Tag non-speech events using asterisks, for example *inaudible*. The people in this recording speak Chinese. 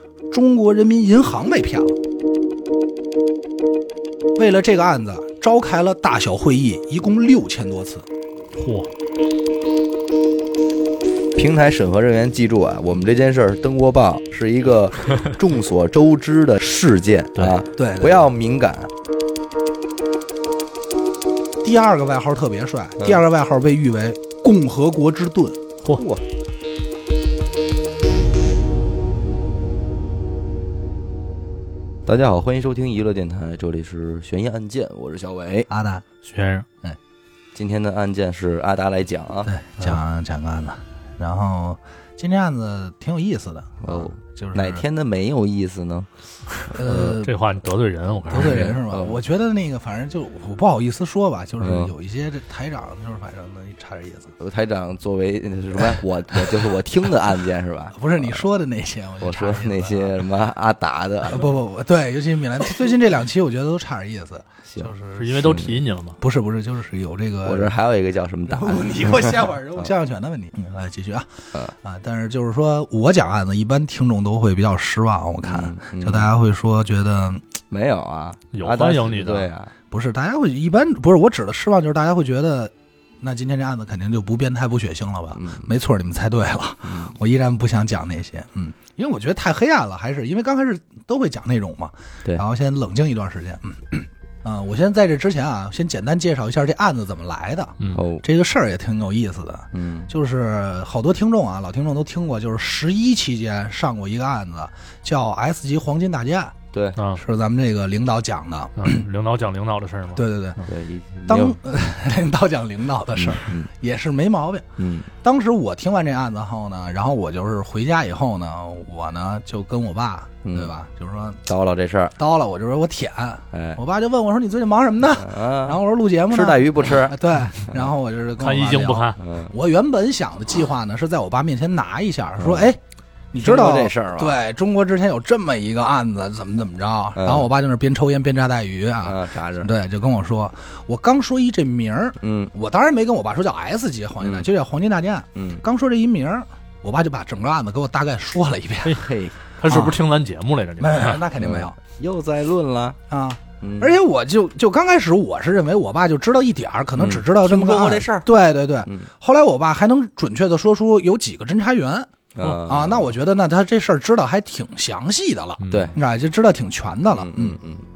中国人民银行被骗了。为了这个案子，召开了大小会议，一共六千多次。嚯，平台审核人员记住啊，我们这件事儿《登国报》啊是一 *laughs* 个众所周知的事件啊，对，对不要敏感。第二个外号特别帅，嗯第二个外号被誉为“共和国之盾嚯，大家好，欢迎收听娱乐电台，这里是悬疑案件，我是小伟”。。阿达学生，今天的案件是阿达来讲啊，对讲讲个案子，然后今天案子挺有意思的啊哦，就是哪天的没有意思呢？呃这话你得罪人，我看得罪人是吧？嗯我觉得那个反正就我不好意思说吧，就是嗯有一些这台长就是反正那差点意思，呃台长作为呃什 *laughs*？么，我我就是我听的案件是吧啊不是你说的那些，我我说觉得差点那意思些什么阿达的 *laughs* 啊，不不不对，尤其米兰最近这两期我觉得都差点意思，行就，是是因为都提你了吗？不是不是就是有这个嗯我这还有一个叫什么达的， *laughs* 你给我下会儿肖像权的 *laughs* 问题。嗯来继续啊啊！但是就是说我讲案子，一般听众都会比较失望，我看 *laughs* 嗯嗯就大家会说觉得没有啊？有阿达欢迎你的对啊，不是，大家会一般不是我指的失望，就是大家会觉得那今天这案子肯定就不变态不血腥了吧？嗯，没错，你们猜对了，嗯我依然不想讲那些，嗯，因为我觉得太黑暗了，还是因为刚开始都会讲那种嘛，对然后先冷静一段时间，嗯。 *clears throat* 啊、我先在这之前啊，先简单介绍一下这案子怎么来的。嗯，哦，这个事儿也挺有意思的，嗯，就是好多听众啊，老听众都听过，就是十一期间上过一个案子，叫 S 级黄金大劫案，对啊，是咱们这个领导讲的。嗯领导讲领导的事儿吗？，对对对，对，一当没有 *laughs* 领导讲领导的事儿嗯也是没毛病。嗯当时我听完这案子后呢，然后我就是回家以后呢，我呢就跟我爸，嗯对吧？就是说叨唠这事儿，叨了，我就说我舔。哎我爸就问我说你最近忙什 *laughs* 么呢？啊，哦然后我说录节目呢。吃带鱼不吃？啊对，然后我就是跟我看一爸经不聊看，嗯，我原本想的计划呢，是在我爸面前拿一下，说：“嗯哎，你知道听过这事儿吧对啊中国之前有这么一个案子，怎么怎么着？”啊嗯然后我爸就那边抽烟边炸带鱼啊，啊，啥事？对，就跟我说，我刚说一这名儿，嗯我当然没跟我爸说叫 S 级黄金大，嗯就叫黄金大劫案。嗯，刚说这一名儿，我爸就把整个案子给我大概说了一遍，嘿，他是不是听咱节目来着？你没们有， *laughs* 那肯定没有嗯又在论了，啊。哎嗯，而且我就就刚开始我是认为我爸就知道一点儿，可能只知道这么个嗯听说过案这事儿对对对。嗯后来我爸还能准确的说出有几个侦查员。嗯啊，那我觉得那他这事儿知道还挺详细的了，嗯对啊，就知道挺全的了，嗯嗯嗯